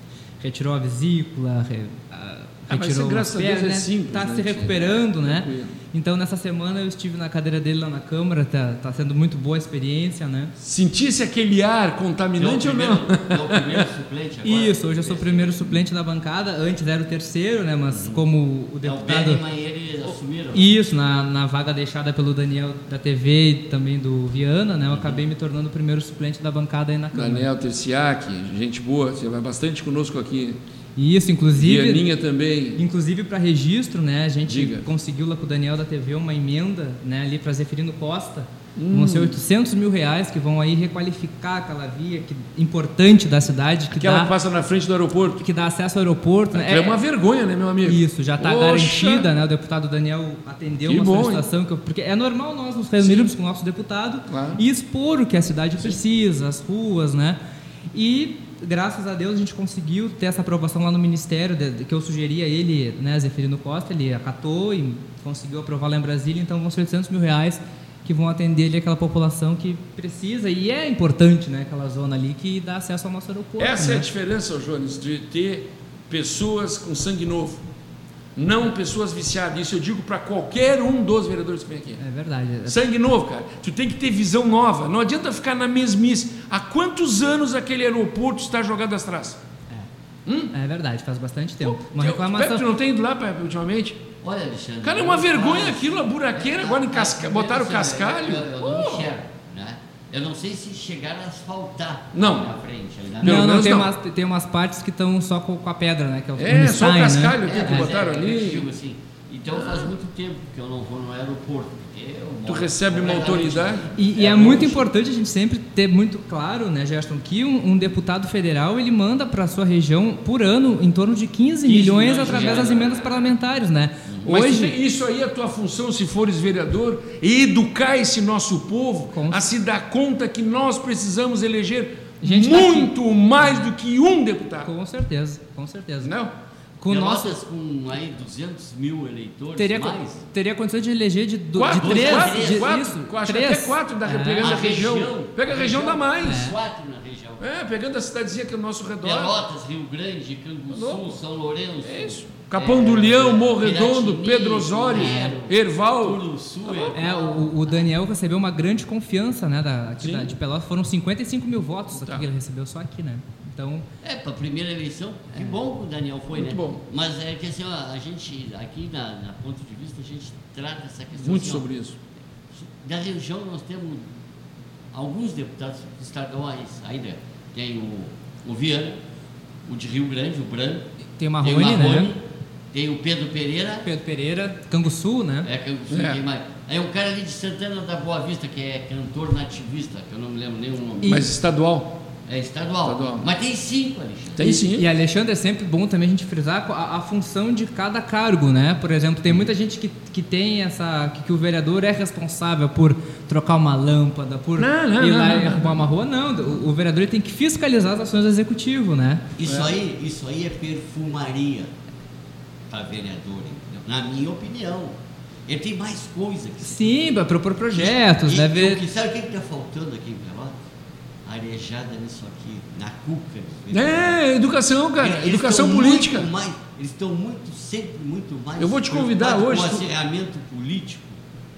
retirou a vesícula, re- a- Ah, mas retirou graças uma a Deus, perna, é né, simples, Tá né, se tia? recuperando, né? Tranquilo. Então nessa semana eu estive na cadeira dele lá na Câmara, tá, tá sendo muito boa a experiência, né? Sentisse aquele ar É o contaminante ou primeiro, não? é o primeiro suplente agora? Isso, hoje eu sou o primeiro suplente da bancada, antes era o terceiro, né? Mas como o É o assumiram. Isso, na, na vaga deixada pelo Daniel da TV e também do Viana, né? Eu acabei me tornando o primeiro suplente da bancada aí na Câmara. Daniel Terciac, gente boa, você vai bastante conosco aqui. Isso, inclusive. Vianinha também. Inclusive para registro, né? A gente Diga. conseguiu lá com o Daniel da TV uma emenda, né? Ali para Zeferino Costa. Hum. Vão ser 800 mil reais que vão aí requalificar aquela via que, importante da cidade que Aquela dá, que passa na frente do aeroporto. que dá acesso ao aeroporto. né? É, uma vergonha, né, meu amigo? Isso, já está garantida, né? O deputado Daniel atendeu Que uma bom, solicitação, que porque é normal nós nos reunirmos com o nosso deputado Claro. e expor o que a cidade precisa, as ruas, né? E graças a Deus a gente conseguiu ter essa aprovação lá no Ministério, que eu sugeri a ele, né, Zeferino Costa, ele acatou e conseguiu aprovar lá em Brasília, então vão ser 800 mil reais que vão atender ali aquela população que precisa e é importante, né, aquela zona ali que dá acesso ao nosso aeroporto. Essa é né? a diferença, ô Jones, de ter pessoas com sangue novo. Não pessoas viciadas. Isso eu digo para qualquer um dos vereadores que vem aqui. É verdade. Sangue novo, cara. Tu tem que ter visão nova. Não adianta ficar na mesmice. Há quantos anos aquele aeroporto está jogado às traças? É verdade, faz bastante tempo. Uma Tu- reclamação. Tu não tem ido lá Pepe, ultimamente? Olha, Alexandre. Cara, é uma eu vergonha faço- aquilo, a buraqueira, agora em casca... É, botaram assim, cascalho. Eu, eu não Pô. enxergo, né? Eu não sei se chegaram a asfaltar Não. na frente. ali na Não, não, tem, não. Umas, tem umas partes que estão só com, com a pedra, né? Que é o É, só o Unstein, cascalho né? aqui que mas botaram é, eu ali. digo assim, então faz muito tempo que eu não vou no aeroporto. Tu recebe uma autoridade. E, e é, muito importante a gente sempre ter muito claro, né, Gerson, que um, um deputado federal ele manda para sua região por ano em torno de 15, 15 milhões através das emendas parlamentares, né? Mas Hoje, isso aí é a tua função, se fores vereador, é educar esse nosso povo Com- a se dar conta que nós precisamos eleger Gente muito mais do que um deputado. com certeza, com certeza. Não? Com o Pelotas com aí 200 mil eleitores, teria mais. teria condição de eleger de, do, Quatro, de três, quatro, de, quatro, isso, acho que três. até quatro da, É. pegando a, A região. região. Pega a região, dá mais. Quatro na região. É, pegando a cidadezinha que é ao nosso redor. Pelotas, Rio Grande, Canguçu, Louco. São Lourenço. É isso. Capão do Leão, Morro Redondo, Piratini, Pedro Osório, Erval. Turuçu, É, o, o Daniel recebeu uma grande confiança, né, da, da- de Pelotas. Foram 55 mil votos Tá. aqui que ele recebeu só aqui, né? Então, É, para a primeira eleição, que bom que o Daniel foi, Muito né? bom. Mas é que assim, ó, a gente, aqui na, na ponto de vista, a gente trata essa questão. Muito assim, ó, sobre isso. Da região nós temos alguns deputados estaduais ainda. Tem o, o Viana, o de Rio Grande, o Branco. tem o tem o Marrone, Marrone, né? tem o Pedro Pereira. Pedro Pereira, Canguçu, né? É, sei É. quem mais. Aí um cara ali de Santana da Boa Vista, que é cantor nativista, que eu não me lembro nem o nome. Mas estadual. É estadual. Estadual. Mas tem cinco, Alexandre. Tem e, sim. E Alexandre, é sempre bom também a gente frisar a, a função de cada cargo, né? Por exemplo, tem muita gente que, que tem essa. Que, que o vereador é responsável por trocar uma lâmpada, por Não, não, ir não, lá não, e arrumar uma rua. Não, o, o vereador tem que fiscalizar as ações do executivo, né? Isso, aí, isso aí é perfumaria para vereador, entendeu? na minha opinião. Ele tem mais coisa que. Sim, para propor projetos, E- deve. e Sabe o que está faltando aqui em Pelotas? Arejada nisso aqui, na cuca. É, educação, cara. Eles educação política. mais- eles estão muito, sempre muito mais. Eu vou te convidar hoje, Com o acirramento político